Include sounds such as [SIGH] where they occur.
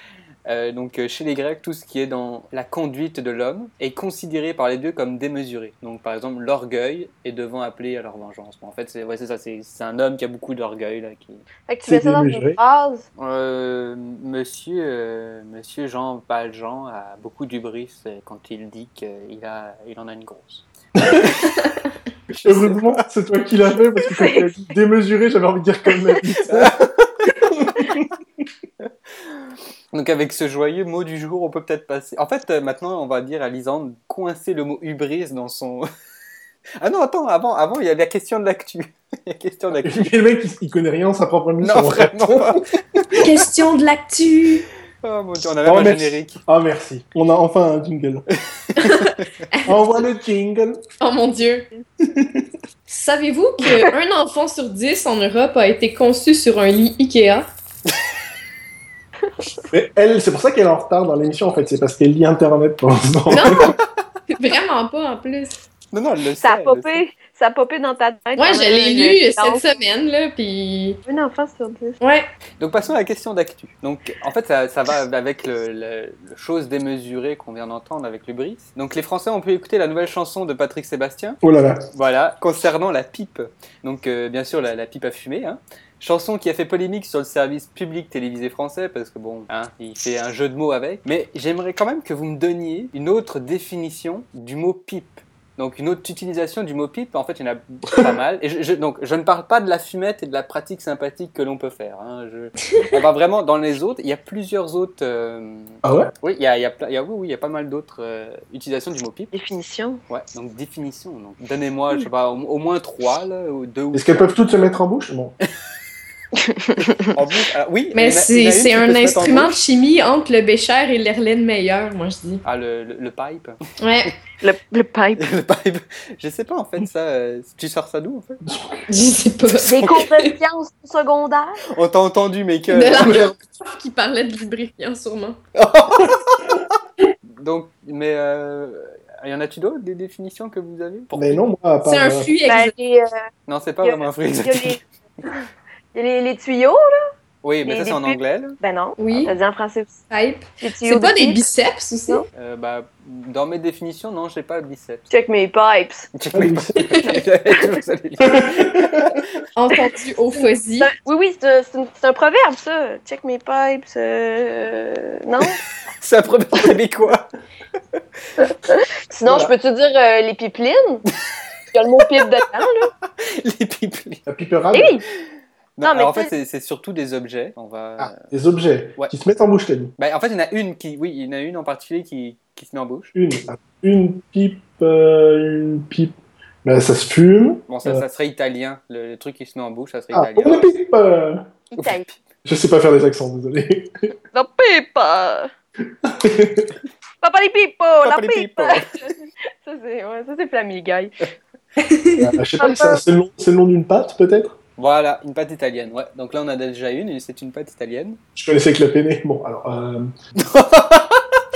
Euh, donc euh, chez les Grecs, tout ce qui est dans la conduite de l'homme est considéré par les dieux comme démesuré. Donc par exemple, l'orgueil est devant appeler à leur vengeance. Bon, en fait, c'est ouais, ça, c'est un homme qui a beaucoup d'orgueil. Là, qui... Fait que tu C'est mets ça dans démesuré. une phrase? Euh, monsieur, euh, monsieur Jean Valjean a beaucoup d'ubris quand il dit qu'il a, il en a une grosse. [LAUGHS] Heureusement, c'est toi qui l'as fait parce que [LAUGHS] démesuré, j'avais envie de dire comme pizza. [LAUGHS] [LAUGHS] Donc avec ce joyeux mot du jour, on peut peut-être passer. En fait, euh, maintenant, on va dire à Lisande coincer le mot hubris dans son [LAUGHS] Ah non, attends, avant, avant, il y a la question de l'actu. Il y a la question de [LAUGHS] l'actu. le mec, il, il connaît rien en sa propre émission. Non, vraiment pas. Question de l'actu. Oh mon dieu, on a même Oh, un merci. générique. Ah, merci. On a enfin un jingle. Envoie le jingle. Oh mon dieu. Savez-vous qu'un enfant sur dix en Europe a été conçu sur un lit Ikea? Mais elle, c'est pour ça qu'elle est en retard dans l'émission, en fait. C'est parce qu'elle lit Internet pour l'instant. Non! [LAUGHS] [LAUGHS] Vraiment pas en plus. Non, non, elle le Ça a sait, sait. popé, ça a popé dans ta tête. Ouais, je pendant l'ai le lu cette semaine, là, pis... Un enfant sur dix. Ouais. Donc passons à la question d'actu. Donc en fait ça, ça va avec le, le- le chose démesurée qu'on vient d'entendre avec le bris. Donc les Français ont pu écouter la nouvelle chanson de Patrick Sébastien. Oh là là. Voilà, concernant la pipe. Donc euh, bien sûr la, la pipe à fumer. Hein. Chanson qui a fait polémique sur le service public télévisé français parce que bon, hein, il fait un jeu de mots avec. Mais j'aimerais quand même que vous me donniez une autre définition du mot pipe. Donc une autre utilisation du mot pipe, en fait il y en a pas mal. Et je, je- donc je ne parle pas de la fumette et de la pratique sympathique que l'on peut faire. hein. Je- on va vraiment dans les autres. Il y a plusieurs autres. euh, Ah ouais? Oui, il y a, il y a il y a- oui, oui, il y a pas mal d'autres euh, utilisations du mot pipe. Définition? Ouais, donc définition. Donc donnez-moi, je sais pas, au, au moins trois là, ou deux Est-ce qu'elles peuvent toutes se mettre en bouche? Bon. [LAUGHS] En alors, oui. Mais c'est un instrument de chimie entre le bécher et l'Herlaine meilleur, moi je dis. Ah, le, le, le pipe. Ouais, [LAUGHS] Le, le pipe. le pipe. Je sais pas en fait ça. euh, Tu sors ça d'où en fait? Je sais pas. [LAUGHS] Des cours de sciences secondaires. On t'a entendu, mais que. De qui parlait de lubrifiant, sûrement. [LAUGHS] Donc, mais euh, y en a-tu d'autres des définitions que vous avez? Pour- Mais non, moi, à part. C'est un euh, fruit Ben, euh, Non, c'est pas Il y a- vraiment un fruit les, tuyaux. Oui, mais les- ça c'est en pipes. anglais. là. Ben non. Oui, Ça dit en français aussi. pipe. C'est pas de des biceps aussi? Non. Euh, bah, dans mes définitions, non, j'ai pas biceps. Check mes pipes. [LAUGHS] Check mes- lire. [LAUGHS] Entendu au fuzzy. Oui, oui, c'est un, proverbe, ça. Check mes pipes. euh, Non? [LAUGHS] C'est un proverbe québécois. Sinon, Voilà. je peux-tu dire euh, les pipelines? Il y a le mot pipe dedans, là. Les pipelines. La piperade. Eh oui! Non, Non, mais en fait, c'est surtout des objets. On va. Ah, des objets Ouais. qui se mettent en bouche, t'as dit. Bah, en fait, il y en a une qui, oui, il y en a une en particulier qui, qui se met en bouche. Une. Une pipe. euh, une pipe. Ben, ça se fume. Bon, ça, Euh. ça serait italien. Le, le truc qui se met en bouche, ça serait Ah, italien. une pipe. euh, Italie. Je sais pas faire les accents, désolé. [LAUGHS] La pipe! [LAUGHS] Papa les pipo! La les pipe! pipo. [LAUGHS] Ça, c'est ouais, ça, c'est Family Guy. Euh, je sais pas, c'est le nom, c'est le nom d'une pâte, peut-être? Voilà, une pâte italienne. Ouais. Donc là, on a déjà une et c'est une pâte italienne. Je connaissais que la penne. Bon, alors. euh, [LAUGHS]